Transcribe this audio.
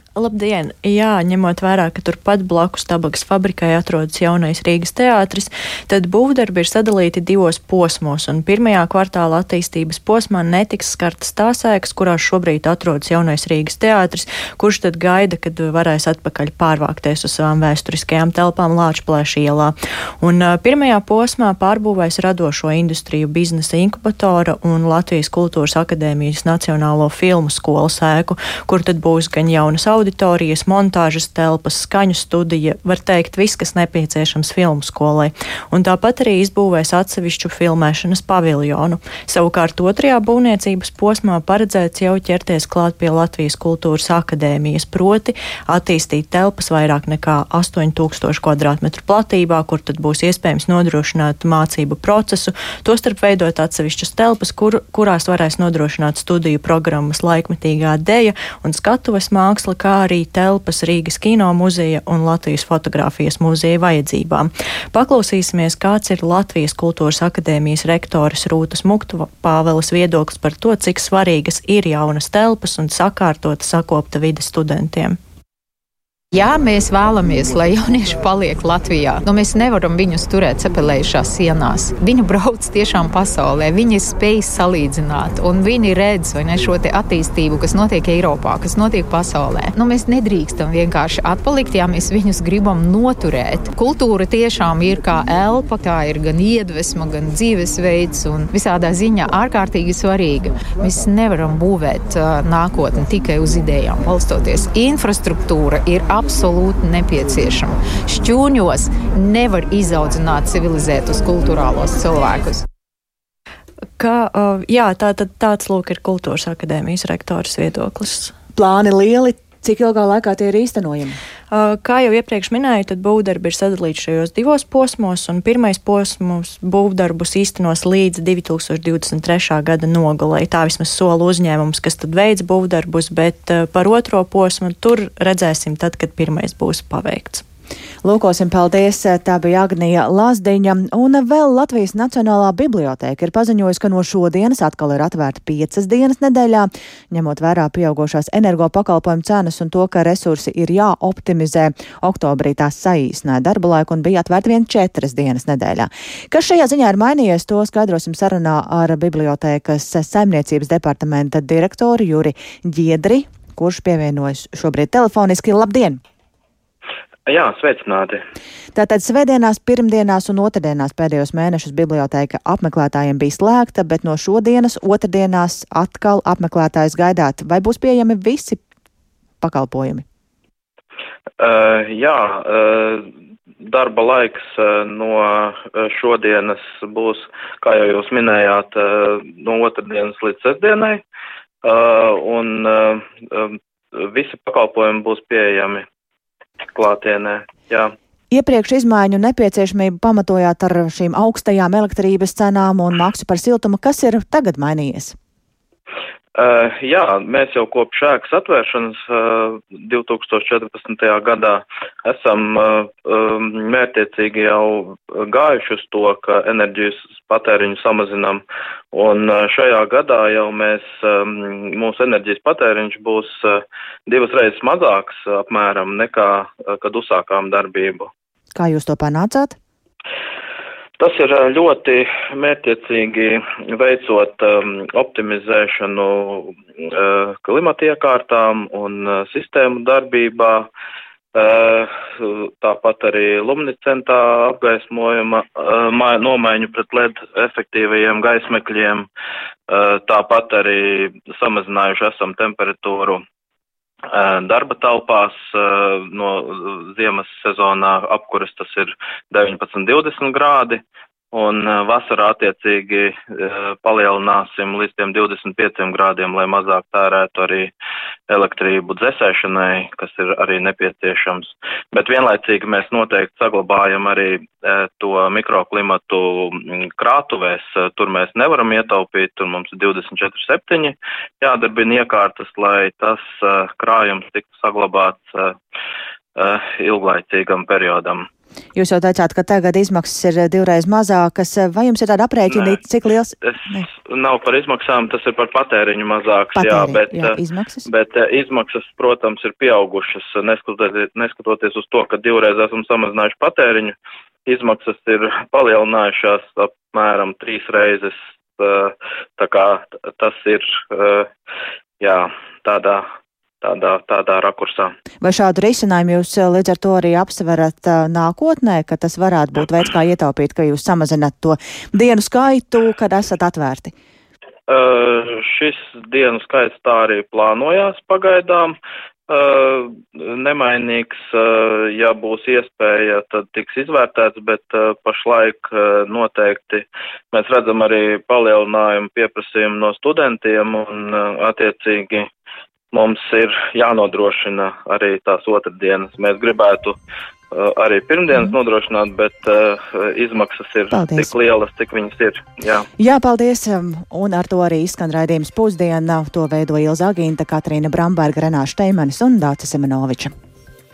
Labdien! Jā, ņemot vērā, ka turpat blakus tabakas fabrikai atrodas jaunais Rīgas teātris, tad būvdarbi ir sadalīti divos posmos, un pirmajā kvartāla attīstības posmā netiks skartas tās ēkas, kurās šobrīd atrodas jaunais Rīgas teātris, kurš tad gaida, kad varēs atpakaļ pārvākties uz savām vēsturiskajām telpām Lāčplēša ielā. Un pirmajā posmā pārbūvēs radošo industriju biznesa inkubatora un Latvijas kultūras akadēmijas Nacionālo filmu skolas ēku, kur tad būs gan jaunas auditorijas, montāžas telpas, skaņu studija, var teikt, viss, kas nepieciešams filmu skolai. Un tāpat arī izbūvēs atsevišķu filmēšanas paviljonu. Savukārt otrajā būvniecības posmā paredzēts jau ķerties klāt pie Latvijas kultūras akadēmijas, proti attīstīt telpas vairāk nekā 8000 km platībā, kur tad būs iespējams nodrošināt mācību procesu, tostarp veidot atsevišķas telpas, kur, kurās varēs nodrošināt studiju programmas laikmetīgā deja un skatuves māksla, kā arī telpas Rīgas kino muzeja un Latvijas fotografijas muzeja vajadzībām. Paklausīsimies, kāds ir Latvijas kultūras akadēmijas rektoras Rūtas Muktu Pāveles viedoklis par to, cik svarīgas ir jaunas telpas un sakārtota sakopta vide studentiem. Ja mēs vēlamies, lai jaunieši paliek Latvijā, nu mēs nevaram viņus turēt cepelējušās sienās. Viņi brauc tiešām pasaulē, viņi spēj salīdzināt, un viņi redz ne, šo attīstību, kas notiek Eiropā, kas notiek pasaulē. Nu, mēs nedrīkstam vienkārši atpalikt, ja mēs viņus gribam noturēt. Kultūra tiešām ir kā elpa, tā ir gan iedvesma, gan dzīvesveids, un visādā ziņā ārkārtīgi svarīga. Mēs nevaram būvēt uh, nākotni tikai uz idejām balstoties. Infrastruktūra ir absolūti nepieciešama. Šķūņos nevar izaudzināt civilizētus kultūrālos cilvēkus. Kā, uh, jā, tā, tā, tāds lūk ir kultūras akadēmijas rektors viedoklis. Plāni lieli, Cik ilgā laikā tie ir īstenojami? Kā jau iepriekš minēju, tad būvdarbi ir sadalīti šajos divos posmos, un pirmais posms būvdarbus īstenos līdz 2023. gada nogalē. Tā vismaz sola uzņēmums, kas tad veids būvdarbus, bet par otro posmu tur redzēsim tad, kad pirmais būs paveikts. Lūkosim, paldies! Tā bija Agnija Lazdiņa, un vēl Latvijas Nacionālā bibliotēka ir paziņojusi, ka no šodienas atkal ir atvērta piecas dienas nedēļā, ņemot vērā pieaugušās energo pakalpojumu cenas un to, ka resursi ir jāoptimizē. Oktobrī tās saīsināja darba laiku un bija atvērta vien četras dienas nedēļā. Kas šajā ziņā ir mainījies, to skaidrosim sarunā ar bibliotēkas saimniecības departamenta direktoru Juri Giedri, kurš pievienojas šobrīd telefoniski. Labdien! Jā, sveicināti. Tātad svētdienās, pirmdienās un otrdienās pēdējos mēnešus biblioteka apmeklētājiem bija slēgta, bet no šodienas, otrdienās atkal apmeklētājs gaidāt. Vai būs pieejami visi pakalpojumi? Uh, jā, uh, darba laiks uh, no šodienas būs, kā jau jūs minējāt, uh, no otrdienas līdz sestdienai, uh, un uh, visi pakalpojumi būs pieejami klātienē. Jā. Iepriekš izmaiņu nepieciešamību pamatojāt ar šīm augstajām elektrības cenām un maksu par siltumu. Kas ir tagad mainījies? Uh, jā, mēs jau kopš ēkas atvēršanas uh, 2014. gadā esam uh, um, mērķiecīgi jau gājuši uz to, ka enerģijas patēriņu samazinām, un šajā gadā jau mēs, um, mūsu enerģijas patēriņš būs divas reizes mazāks apmēram nekā, kad uzsākām darbību. Kā jūs to panācāt? Tas ir ļoti mērķiecīgi veicot um, optimizēšanu uh, klimata iekārtām un uh, sistēmu darbībā. Uh, tāpat arī luminescentā apgaismojuma uh, nomaiņu pret LED efektīvajiem gaismekļiem. Uh, tāpat arī samazinājuši esam temperatūru darba telpās no ziemas sezonā apkuras tas ir 19-20 grādi. Un vasarā attiecīgi palielināsim līdz tiem 25 grādiem, lai mazāk tērētu arī elektrību dzēsēšanai, kas ir arī nepieciešams. Bet vienlaicīgi mēs noteikti saglabājam arī to mikroklimatu krātuvēs. Tur mēs nevaram ietaupīt, tur mums ir 24-7 jādarbina iekārtas, lai tas krājums tiktu saglabāts ilglaicīgam periodam. Jūs jau teicāt, ka tagad izmaksas ir eh, divreiz mazākas. Vai jums ir tāda aprēķina, cik liels? Tas nav par izmaksām, tas ir par patēriņu mazāks. Patēriņu, jā, bet, jā, izmaksas? bet eh, izmaksas, protams, ir pieaugušas, neskatoties, neskatoties uz to, ka divreiz esam samazinājuši patēriņu. Izmaksas ir palielinājušās apmēram trīs reizes. Eh, tā kā tas ir, jā, tādā tādā, tādā rakursā. Vai šādu risinājumu jūs eh, līdz ar to arī apsverat uh, nākotnē, ka tas varētu būt veids, kā ietaupīt, ka jūs samazinat to dienu skaitu, kad esat atvērti? Uh, šis dienu skaits tā arī plānojās pagaidām. Uh, nemainīgs, uh, ja būs iespēja, tad tiks izvērtēts, bet uh, pašlaik noteikti mēs redzam arī palielinājumu pieprasījumu no studentiem un attiecīgi mums ir jānodrošina arī tās otrdienas. Mēs gribētu uh, arī pirmdienas mm. nodrošināt, bet uh, izmaksas ir paldies. tik lielas, cik viņas ir. Jā, Jā paldies. Um, un ar to arī izskan raidījums pusdiena. To veido Ilza Agīnta, Katrīna Bramberga, Renāša Teimanis un Dācis Semenoviča.